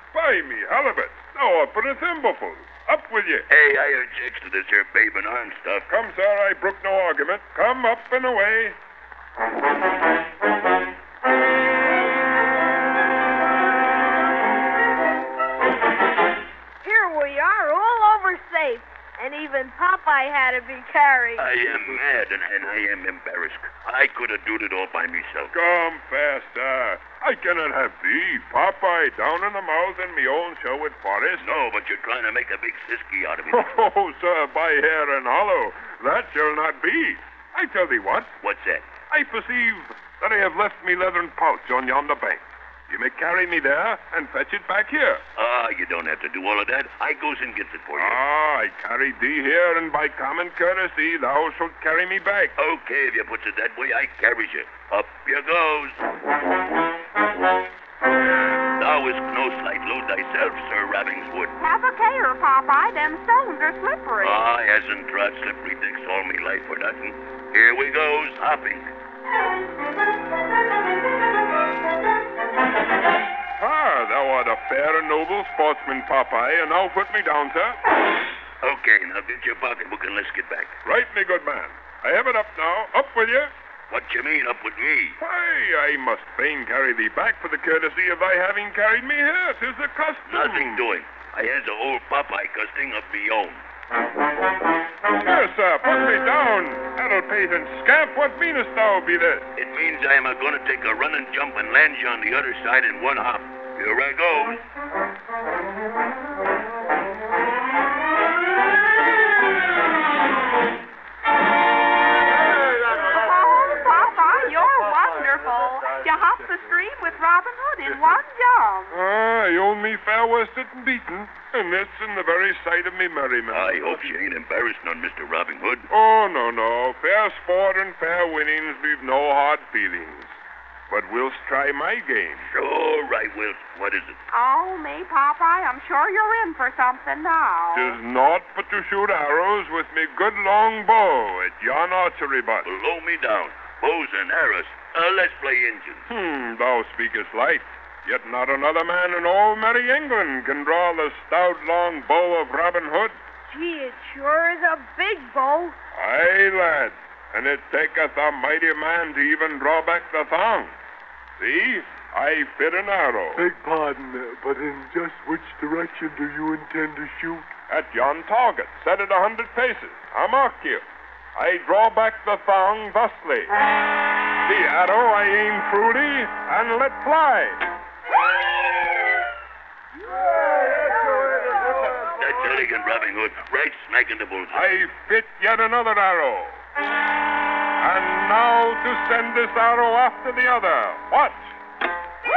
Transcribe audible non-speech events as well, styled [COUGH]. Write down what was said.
By me, halibut. Now up in a thimbleful. Up with you. Hey, I objects to this here babe and arm stuff. Come, sir, I brook no argument. Come up and away. Here we are, all over safe. And even Popeye I had to be carried. I am mad and, and I am embarrassed. I could have done it all by myself. Come faster. I cannot have thee, Popeye, down in the mouth in me own show with Forrest. No, but you're trying to make a big sisky out of me. [LAUGHS] Oh, sir, by hair and hollow, that shall not be. I tell thee what, What's that? I perceive that I have left me leathern pouch on yonder bank. You may carry me there and fetch it back here. Ah, you don't have to do all of that. I goes and gets it for you. Ah, I carried thee here, and by common courtesy thou shalt carry me back. Okay, if you puts it that way, I carries you. Up you goes. Thou is no slight load thyself, Sir Ravenswood. Have a care, Popeye. Them stones are slippery. Oh, I Ah, hasn't trod slippery dicks all me life for nothing. Here we goes, hopping. Ah, thou art a fair and noble sportsman, Popeye, and now put me down, sir. Okay, now get your pocketbook and let's get back. Right, me good man. I have it up now. Up with you. What you mean up with me? Aye, I must fain carry thee back for the courtesy of thy having carried me here. Tis the custom. Nothing doing. I has a old Popeye custing of me own. Here, sir, put me down. That'll pay and scamp. What meanest thou be this? It means I am a going to take a run and jump and land you on the other side in one hop. Here I goes. Oh, Popeye, you're wonderful. You hopped the stream with Robin Hood in one jump. Ah, you own me fair worsted and beaten, hmm? and this in the very sight of me merriment. I hope she ain't embarrassed none, Mr. Robin Hood. Oh, no, no. Fair sport and fair winnings leave no hard feelings. But we'll try my game. Sure, I will. What is it? Oh, me, Popeye, I'm sure you're in for something now. Tis naught but to shoot arrows with me good long bow at yon archery butt. Blow me down. Bows and arrows. Uh, let's play engines. Hmm, thou speakest light. Yet not another man in all merry England can draw the stout long bow of Robin Hood. Gee, it sure is a big bow. Aye, lad, and it taketh a mighty man to even draw back the thong. See, I fit an arrow. Beg pardon, uh, but in just which direction do you intend to shoot? At yon target, set it a hundred paces. I mark you. I draw back the thong thusly. The arrow I aim truly and let fly. That's elegant, Robin Hood. Right smack in the bullseye. I fit yet another arrow. And now to send this arrow after the other. Watch!